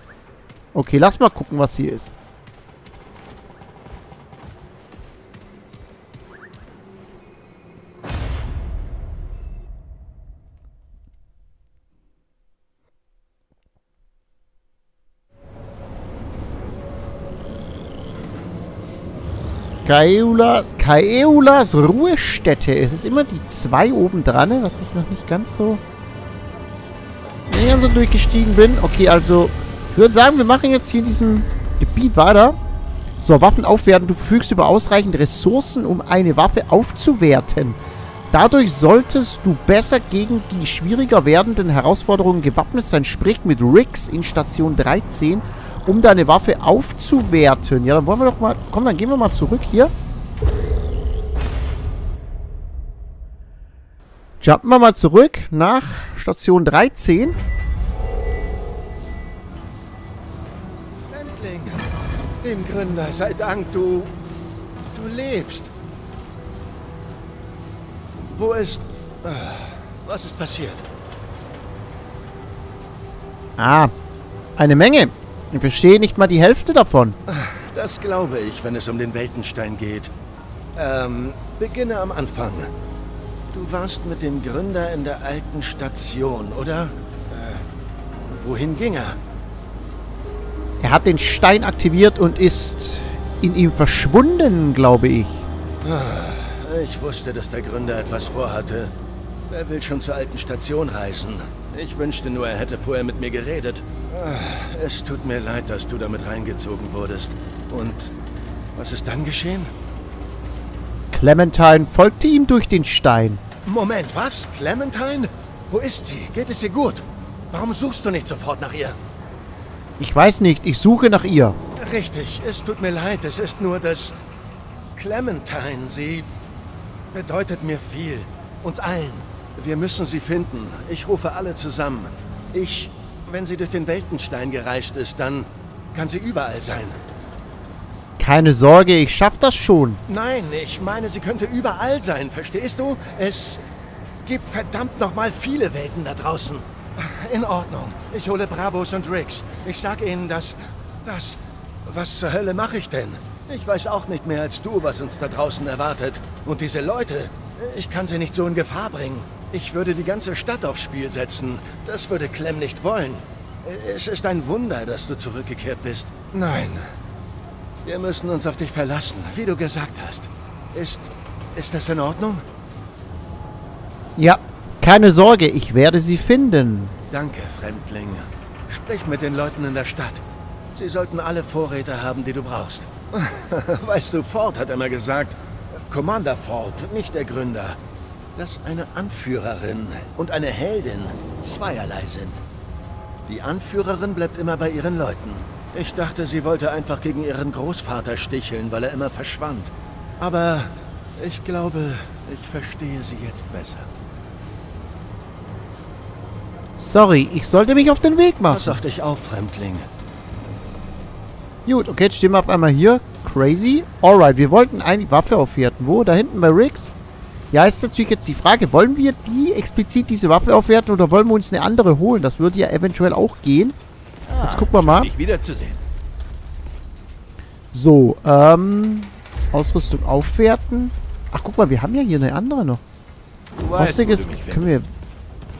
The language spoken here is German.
Okay, lass mal gucken, was hier ist. Kaeulas, Kaeulas Ruhestätte. Es ist immer die 2 oben dran, was ich noch nicht ganz so so durchgestiegen bin. Okay, also ich würde sagen, wir machen jetzt hier in diesem Gebiet weiter. So, Waffen aufwerten. Du verfügst über ausreichend Ressourcen, um eine Waffe aufzuwerten. Dadurch solltest du besser gegen die schwieriger werdenden Herausforderungen gewappnet sein. Sprich mit Riggs in Station 13, um deine Waffe aufzuwerten. Ja, dann wollen wir doch mal... Komm, dann gehen wir mal zurück hier. Jumpen wir mal zurück nach Station 13. dem Gründer sei Dank, du... du lebst. Wo ist... Äh, was ist passiert? Ah, eine Menge. Ich verstehe nicht mal die Hälfte davon. Das glaube ich, wenn es um den Weltenstein geht. Ähm, beginne am Anfang. Du warst mit dem Gründer in der alten Station, oder? Äh, wohin ging er? Er hat den Stein aktiviert und ist in ihm verschwunden, glaube ich. Ich wusste, dass der Gründer etwas vorhatte. Er will schon zur alten Station reisen. Ich wünschte nur, er hätte vorher mit mir geredet. Ah, Es tut mir leid, dass du damit reingezogen wurdest. Und was ist dann geschehen? Clementine folgte ihm durch den Stein. Moment, was? Clementine? Wo ist sie? Geht es ihr gut? Warum suchst du nicht sofort nach ihr? Ich weiß nicht, ich suche nach ihr. Richtig, es tut mir leid. Es ist nur das... Clementine, sie bedeutet mir viel. Uns allen. Wir müssen sie finden. Ich rufe alle zusammen. Ich, wenn sie durch den Weltenstein gereist ist, dann kann sie überall sein. Keine Sorge, ich schaff das schon. Nein, ich meine, sie könnte überall sein, verstehst du? Es gibt verdammt nochmal viele Welten da draußen. In Ordnung. Ich hole Bravos und Riggs. Ich sag ihnen, dass... dass... Was zur Hölle mache ich denn? Ich weiß auch nicht mehr als du, was uns da draußen erwartet. Und diese Leute, ich kann sie nicht so in Gefahr bringen. Ich würde die ganze Stadt aufs Spiel setzen. Das würde Clem nicht wollen. Es ist ein Wunder, dass du zurückgekehrt bist. Nein. Wir müssen uns auf dich verlassen, wie du gesagt hast. Ist... ist das in Ordnung? Ja, keine Sorge, ich werde sie finden. Danke, Fremdling. Sprich mit den Leuten in der Stadt. Sie sollten alle Vorräte haben, die du brauchst. Weißt du, Ford hat immer gesagt, Commander Ford, nicht der Gründer, dass eine Anführerin und eine Heldin zweierlei sind. Die Anführerin bleibt immer bei ihren Leuten. Ich dachte, sie wollte einfach gegen ihren Großvater sticheln, weil er immer verschwand. Aber ich glaube, ich verstehe sie jetzt besser. Sorry, ich sollte mich auf den Weg Pass machen. auf dich auf, Fremdling. Gut, okay, jetzt stehen wir auf einmal hier. Crazy. Alright, wir wollten eigentlich Waffe aufwerten. Wo? Da hinten bei Riggs? Ja, ist natürlich jetzt die Frage, wollen wir die explizit diese Waffe aufwerten oder wollen wir uns eine andere holen? Das würde ja eventuell auch gehen. Jetzt gucken wir mal. Dich wiederzusehen. So, ähm, Ausrüstung aufwerten. Ach, guck mal, wir haben ja hier eine andere noch. Rostiges, können wir.